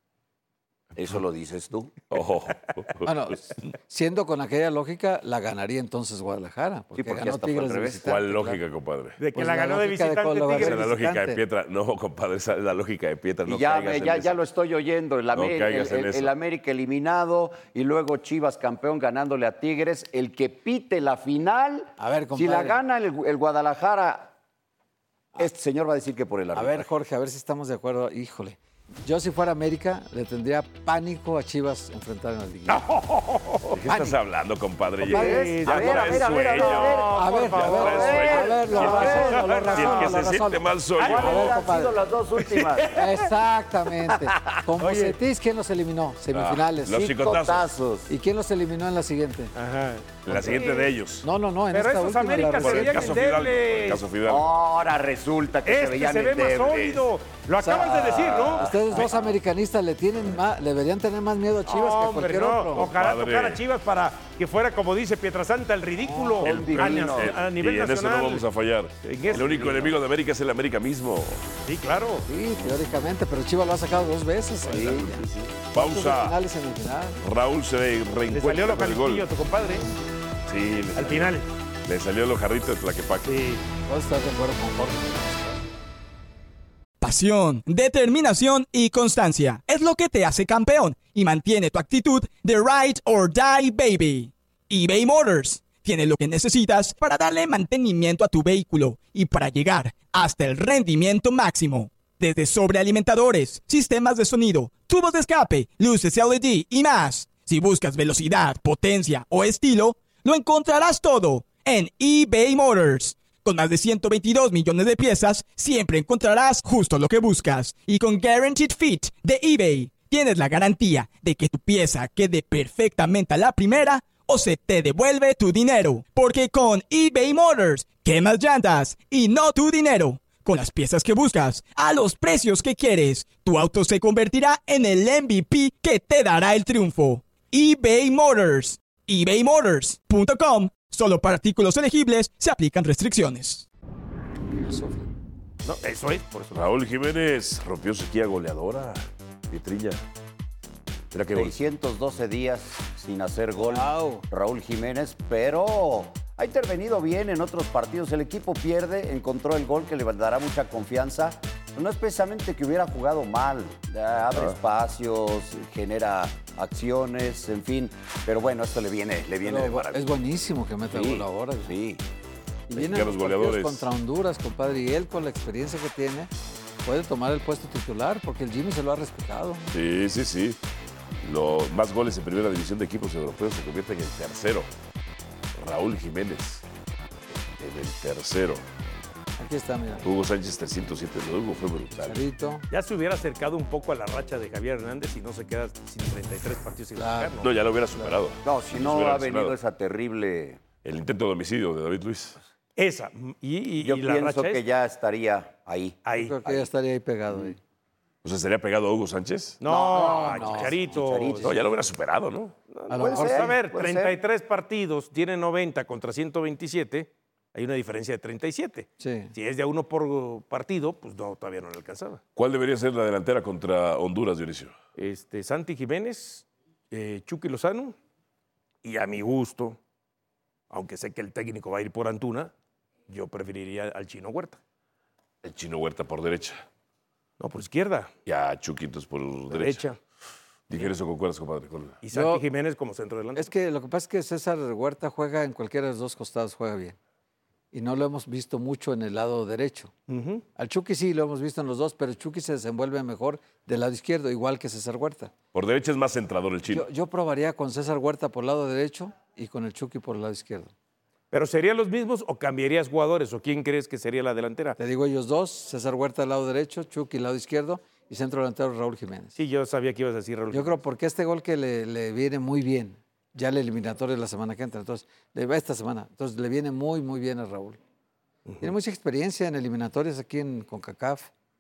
Eso lo dices tú. Ojo. Bueno, pues, siendo con aquella lógica, la ganaría entonces Guadalajara. Porque, porque ganó hasta fue al Tigres de revés. visitante, ¿Cuál claro. lógica, compadre? De que Pues la la ganó de lógica de visitante Córdoba, Esa es la Tigres. ¿verdad? lógica de visitante. Pietra. No, compadre, esa es la lógica de Pietra. No y ya, caigas en ya, eso. ya lo estoy oyendo. El, Amé- caigas el- en el- eso. el América eliminado y luego Chivas campeón ganándole a Tigres. El que pite la final. A ver, si compadre. la gana el, el Guadalajara, este señor va a decir que por el A arbitraje. ver, Jorge, a ver si estamos de acuerdo. Híjole. Yo si fuera América, le tendría pánico a Chivas enfrentar en la liguilla. ¿De qué estás hablando, compadre? A ver, Ya- a ya ver, a traes ver, a ver, a ver. sueño. A ver, por a ver, favor. a ver, lo Si el que se- razono, lo Si el razono, que lo se siente razono. mal soy A ver, yo. ¿Cuáles han compadre. sido las dos últimas? Exactamente. Con Bucetich, ¿quién los eliminó? Semifinales. Los Sí. chicotazos. Tazos. ¿Y quién los eliminó en la siguiente? Ajá. La siguiente de ellos. No, no, no, en Pero esta esos última. la Oh, Américas Por reciente. veían el caso Fidalgo. El endebles. caso Fidalgo. Ahora resulta que se Este veían se ve más endebles. sólido. Lo acabas de decir, ¿no? Ah, Ustedes dos americanistas le tienen más, le deberían tener más miedo a Chivas que a Hombre, cualquier no. otro. Ojalá Padre. tocar a Chivas para que fuera, como dice Pietrasanta, el ridículo Oh, El a, divino. Eh, a nivel y en eso nacional. no vamos a fallar. En eso El único sí, no. enemigo de América es el América mismo. Sí, claro. Sí, teóricamente, pero Chivas lo ha sacado dos veces. Sí, Pues, Pausa. Finales en el final. Raúl se re- Le salió reencuentra lo con el gol. calientillo a tu compadre Sí, le al salió, final. le salió los jarritos de Tlaquepaque. Sí. Todos están de acuerdo con Jorge. Pasión, determinación y constancia es lo que te hace campeón y mantiene tu actitud de ride or die baby. eBay Motors tiene lo que necesitas para darle mantenimiento a tu vehículo y para llegar hasta el rendimiento máximo. Desde sobrealimentadores, sistemas de sonido, tubos de escape, luces LED y más. Si buscas velocidad, potencia o estilo, lo encontrarás todo en eBay Motors. Con más de 122 millones de piezas, siempre encontrarás justo lo que buscas. Y con Guaranteed Fit de eBay, tienes la garantía de que tu pieza quede perfectamente a la primera o se te devuelve tu dinero. Porque con eBay Motors, quemas llantas y no tu dinero. Con las piezas que buscas, a los precios que quieres, tu auto se convertirá en el MVP que te dará el triunfo. eBay Motors. ebaymotors.com. Solo para artículos elegibles se aplican restricciones. No, eso es, por eso. Raúl Jiménez rompió sequía goleadora. Pietrilla. Mira qué gol. 612 días sin hacer gol Au. Raúl Jiménez, pero ha intervenido bien en otros partidos. El equipo pierde, encontró el gol que le dará mucha confianza. No es precisamente que hubiera jugado mal, eh, Ah. abre espacios, genera acciones, en fin. Pero bueno, esto le viene, le viene de Pero maravilla. Es buenísimo que meta Sí, gol ahora. Y Sí. vienen Mexicanos los goleadores. goleadores. contra Honduras, compadre. Y él, con la experiencia que tiene, puede tomar el puesto titular porque el Jimmy se lo ha respetado. Sí, sí, sí. Lo, más goles en primera división de equipos europeos se convierte en el tercero. Raúl Jiménez. En el tercero. Aquí está, mira. Hugo Sánchez 307. Lo de Hugo fue brutal. Cerrito. Ya se hubiera acercado un poco a la racha de Javier Hernández y no se queda sin 33 partidos sin Claro. marcar, ¿no? No, ya lo hubiera superado. No, si Se no hubiera ha venido lesionado. esa terrible. El intento de homicidio de David Luis. Esa. mm, Y, y- Yo y la pienso racha que es ya estaría ahí. ahí. Creo que ya estaría ahí pegado. ahí. O sea, ¿sería pegado a Hugo Sánchez? No, no, Chicharito. No, ya lo hubiera superado, ¿no? A lo Puede mejor ser. a ver, puede 33 partidos, tiene 90 contra 127, hay una diferencia de 37. Sí. Si es de a uno por partido, pues no, todavía no le alcanzaba. ¿Cuál debería ser la delantera contra Honduras, Dionisio? Este, Santi Jiménez, eh, Chucky Lozano, y a mi gusto, aunque sé que el técnico va a ir por Antuna, yo preferiría al Chino Huerta. El chino Huerta por derecha. No, por izquierda, Y a Chuquitos por derecha. derecha. Dijeron eso con cuerdas, compadre. Con... Y Santi Yo- Jiménez como centro delantero. Es que lo que pasa es que César Huerta juega en cualquiera de los dos costados, juega bien. y no lo hemos visto mucho en el lado derecho. Al Chucky sí lo hemos visto en los dos, pero el Chucky se desenvuelve mejor del lado izquierdo, igual que César Huerta. Por derecha es más centrador el chino. Yo, yo probaría con César Huerta por el lado derecho y con el Chucky por el lado izquierdo. ¿Pero serían los mismos o cambiarías jugadores? ¿O quién crees que sería la delantera? Te digo ellos dos, César Huerta al lado derecho, Chucky al lado izquierdo y centro delantero Raúl Jiménez. Sí, yo sabía que ibas a decir Raúl. Yo creo porque este gol que le, le viene muy bien, ya el eliminatorio de la semana que entra, entonces le va esta semana, entonces le viene muy, muy bien a Raúl. Tiene mucha experiencia en eliminatorias aquí en CONCACAF,